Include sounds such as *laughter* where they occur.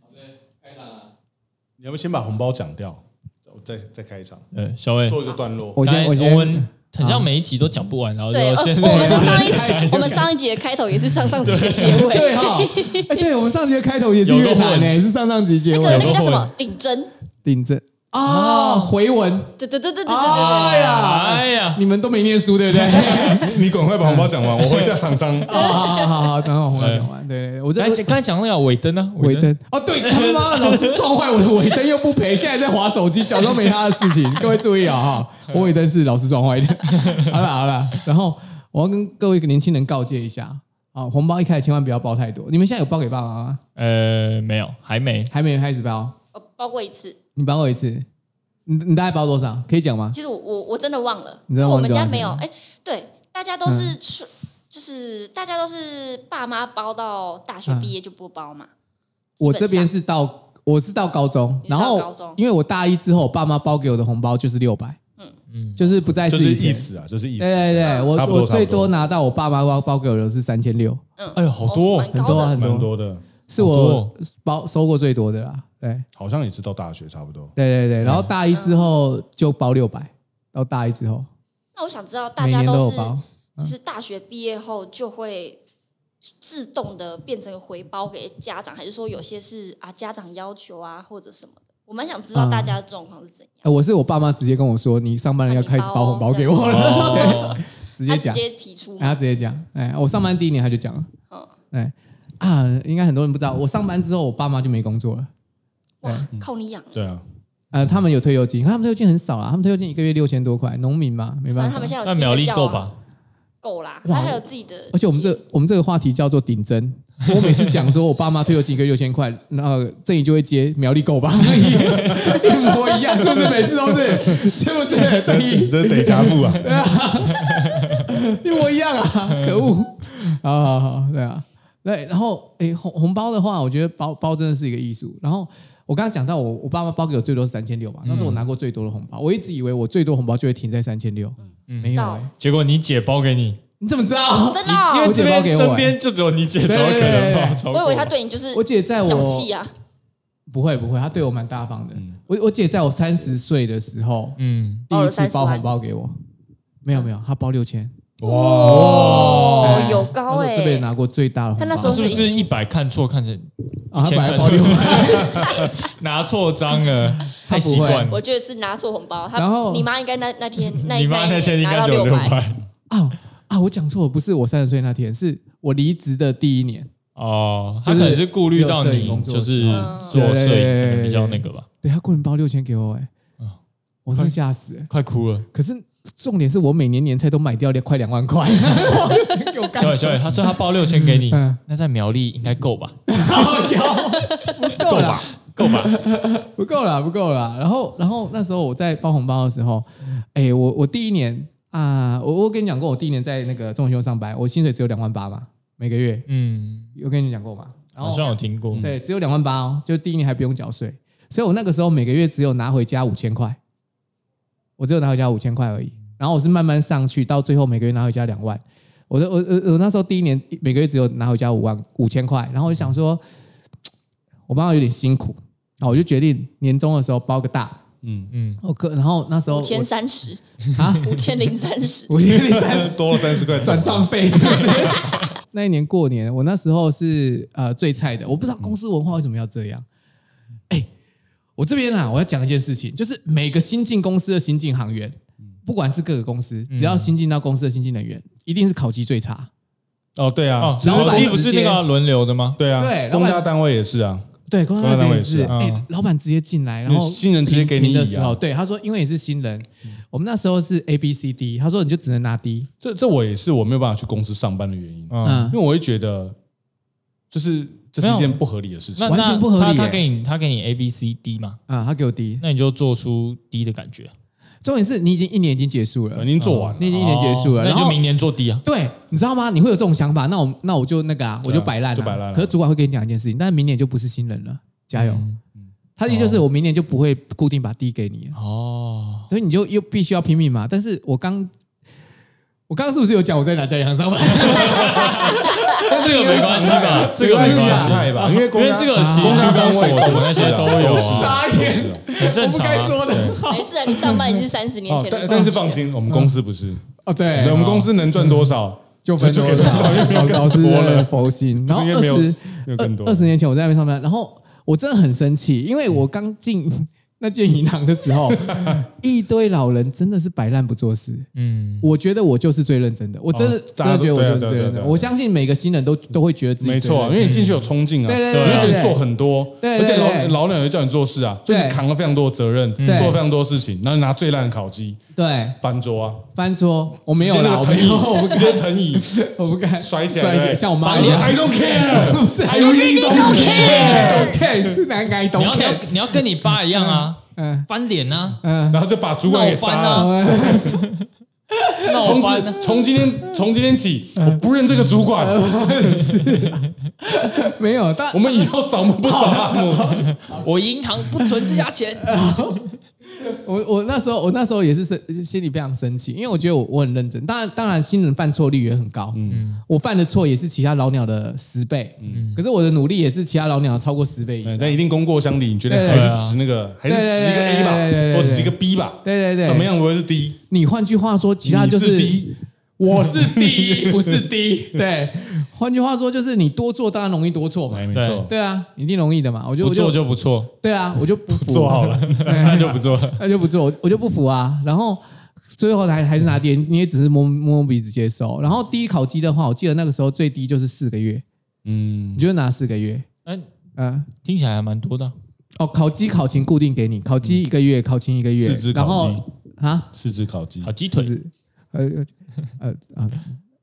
你要不先把红包讲掉，我再再开一场，呃，小伟，做一个段落。我刚先才我先啊们很像每一集都讲不完，然后就对，呃先 *laughs* 我们的上讲一下我们上一集的开头也是上上集的结尾，对哈，哎，对我们上集的开头也是有个乐坛混诶，是上上集结那尾个那个叫什么顶针？顶着啊回文，对对对对对对对哎呀，哎呀，你们都没念书对不对？你赶快把红包讲完，我回一下厂商。好好好好，等我红包讲完。对，我在刚才刚才讲那个啊尾灯呢？尾灯哦，对他妈老是撞坏我的尾灯又不赔，现在在划手机，假装没他的事情。各位注意啊、哈，我尾灯是老是撞坏的。好了好了，然后我要跟各位年轻人告诫一下啊，红包一开始千万不要包太多。你们现在有包给爸爸妈妈？呃，没有，还没。还没有开始包，我哦包过一次，你包我一次，你你大概包多少？可以讲吗？其实我我我真的忘了，你因真为的我忘记们嗯多少家没有，哎，对，大家都是出。就是大家都是爸妈包到大学毕业就不包嘛，嗯我这边基是到我是到高中，你是然到后高中因为我大一之后，我爸妈包给我的红包就是六百，嗯嗯 *laughs* 就是不再就是是以意前。思啊，就是意对对思，对，我差不多我最差不多多拿到我爸妈包包给我的是三千六，本上，嗯，哎呦好多哦哦蛮很高多啊的，很蛮多多，的，是我包收过最多的啦。对好像也是到大学差不多。对对对，嗯然后大一之后就包六百，到大一之后那我想知道大每家年都有是包。嗯就是大学毕业后就会自动的变成回包给家长，还是说有些是啊家长要求啊或者什么的？我蛮想知嗯道大家的状况是怎样，呃我是我爸妈直接跟我说，你上班了要开始包红包给我了，哦， *laughs* 直他接直讲，接提出然后吗他直接讲，哎，我上班第一年他就讲了，嗯哎啊，应该很多人不知道，我上班之后我爸妈就没工作了，哇，嗯靠你养，对啊，呃，他们有退休金，可他们退休金很少啦，他们退休金一个月六千多块，农民嘛，没反正办法他们。现在有那新苗的栗教够啊？吧？够啦，哇他还有自己的，而且我们这我们这个话题叫做顶针。我每次讲说我爸妈退休金一个月六千块，那郑怡就会接苗栗够吧， *laughs* 一模一样，是不是？每次都是，是不是？郑怡这是得加 *laughs* 付啊。一模一 *laughs* 样啊，嗯可恶！好好好，对啊，对。然后诶，红红包的话，我觉得包包真的是一个艺术。然后我刚刚讲到我我爸妈包给我最多是三千六嗯嘛，那是我拿过最多的红包。我一直以为我最多红包就会停在三千六，嗯没有、欸。结果你姐包给你，你怎么知道？真的因哦、为我这姐包边给我身边就只有你姐才有可能包超我过。以为他对你就是我姐在我小气啊，嗯不会不会，她对我蛮大方的。我我姐在我三十岁的时候，嗯，第包一了次30包万红包给我，没有没有，她包六千，哇，哦哎，有高她是哎、我这辈子拿过最大的红包。她那时候是不是一百看错看成啊，她1000本来看包错六万，拿错章了， *laughs* 太习她惯不我了。觉得是拿错红包，他然后你妈应该那那天 *laughs* 那你妈那天一应年拿该到只有六六百，百啊啊！我讲错了，不是我三十岁那天，是我离职的第一年。哦，他就是可能是顾虑到只有摄影你工作就是嗯做摄影可能比较那个吧，对他过年包六千给我、哎、嗯我真的吓死、哎快哭了。可是重点是我每年年菜都买掉了快两万 *laughs* 块，包六千给我干小伟，小伟，他说他包六千给你嗯，那在苗栗应该够吧？好腰，不够够啦，吧？够吧？不够啦，不够啦。然后，然后那时候我在包红包的时候，哎、我我第一年啊，我我跟你讲过，我第一年在那个中修上班，我薪水只有两万八嘛，每个月，嗯，有跟你讲过嘛？然好后像有听过。对，只有两万八哦，就第一年还不用缴税，所以我那个时候每个月只有拿回家五千块，我只有拿回家五千块而已。然后我是慢慢上去，到最后每个月拿回家两万。我的我我我那时候第一年每个月只有拿回家五万五千块，然后我就想说，我妈妈有点辛苦，然后我就决定年终的时候包个大。嗯，嗯，我哦可然后那时候五我千三十啊，五千零三十，五千零三十嗯多了三十块转账费是不是？ *laughs* 那一年过年，我那时候是呃最菜的，我不知道公司文化为什么要这样。哎、我这边啊，我要讲一件事情，就是每个新进公司的新进行员，不管是各个公司，只要新进到公司的新进人员，一定是考绩最差。哦，对啊哦，，然老后手板机不是那个啊轮流的吗？对对啊，老板公家单位也是啊，对，公公司司单位也是。也是哎、啊老板直接进来，然后新人直接给你评的椅时候，啊。对他说，因为你是新人，我们那时候是 A B C D，他说你就只能拿 D。这这我也是我没有办法去公司上班的原因，嗯，嗯因为，我会觉得就是这是一件不合理的事那情。完全那不合理他他耶给你他给你 A B C D 嘛，啊，他给我 D。那你就做出 D 的感觉。重点是你已经一年已经结束了已，经做完了哦你已经一年结束了，哦那然你后就明年做 D 啊。对，你知道吗？你会有这种想法，那我那我就那个啊，我就摆烂、啊，就摆烂了可是主管会跟你讲一件事情，但是明年就不是新人了，加油。嗯他的意思哦就是我明年就不会固定把地给你了，哦，所以你就又必须要拼命嘛。但是我刚我刚刚是不是有讲我在哪家银行上班？但这个没关系吧？这这个个没是关傻系害吧？啊因为因公为家这个其公实家跟单我位什么都那是些啊都都有是啊啊，傻都眼是啊很正我不常该说啊。的。 *laughs* 没事啊，你上班已经是三十年哦前的但事情了。但是放心，我们公司不是，哦，对对，我们公司能赚多少就分就多给多少，因为没有老老更师多了的。佛心。不嗯然是因后为二没有十没有更多二二十年前我在那边上班，然后我真的很生气，因为我刚进那间银行的时 *laughs* 候，一堆老人真的是摆烂不做事。嗯，我觉得我就是最认真的，我真的、大家真的都觉得我就是对啊最对啊认真对啊的。对啊我相信每个新人都都会觉得自己没最认错，真因为你进去有冲劲啊，对对对你会觉得对做很多，对而且老对对老鸟也叫你做事啊，所以你对扛了非常多的责任，对做非常多事情，然后你拿最烂的烤鸡对翻桌啊，翻桌，我没有直接那个啦，我藤没椅有，我不直接敢，藤椅我不 *laughs* 敢摔起 *laughs* 摔来，像我妈反一正样。 I don't *laughs* care，I really don't care， don't care，是哪个 I *laughs* 你 don't 要你要 care？你要跟你爸一样啊，嗯翻脸啊，嗯，然后就把主管给杀闹啊了。闹从翻啊此，从今天从今天起，嗯我不认这个主管，没有，但 *laughs* 我们以后扫墓不扫阿 *laughs* 姆，我银行不存这家 *laughs* 钱。我我那时候我那时候也是生心里非常生气，因为我觉得我我很认真，当然当然新人犯错率也很高，嗯，我犯的错也是其他老鸟的十倍，嗯，可是我的努力也是其他老鸟超过十倍以上，但一定功过相抵，你觉得对还对是对啊值那个，还是值一个对对对 A 对对吧，对对或值一个 B 吧，对对对怎么样不会是 D？你换句话说，其他你就是 D，我是第一，不是第一，对，换句话说就是你多做当然容易多错嘛哎，，没错对，对啊，一定容易的嘛，我就不我就做就不错，对啊，我就不服做好了， *laughs* 那就不做了。那就不做，我我就不服啊。然后最后还还是拿第一，你也只是摸摸摸鼻子接受。然后第一考鸡的话，我记得那个时候最低就是四个月， *laughs* 嗯你，就拿四个月。哎，嗯、听起来还蛮多的啊，哦，考鸡考勤固定给你，考鸡一个月，考勤一个月四只，然烤鸡后啊，四只烤鸡烤，鸡就腿是呃呃呃啊，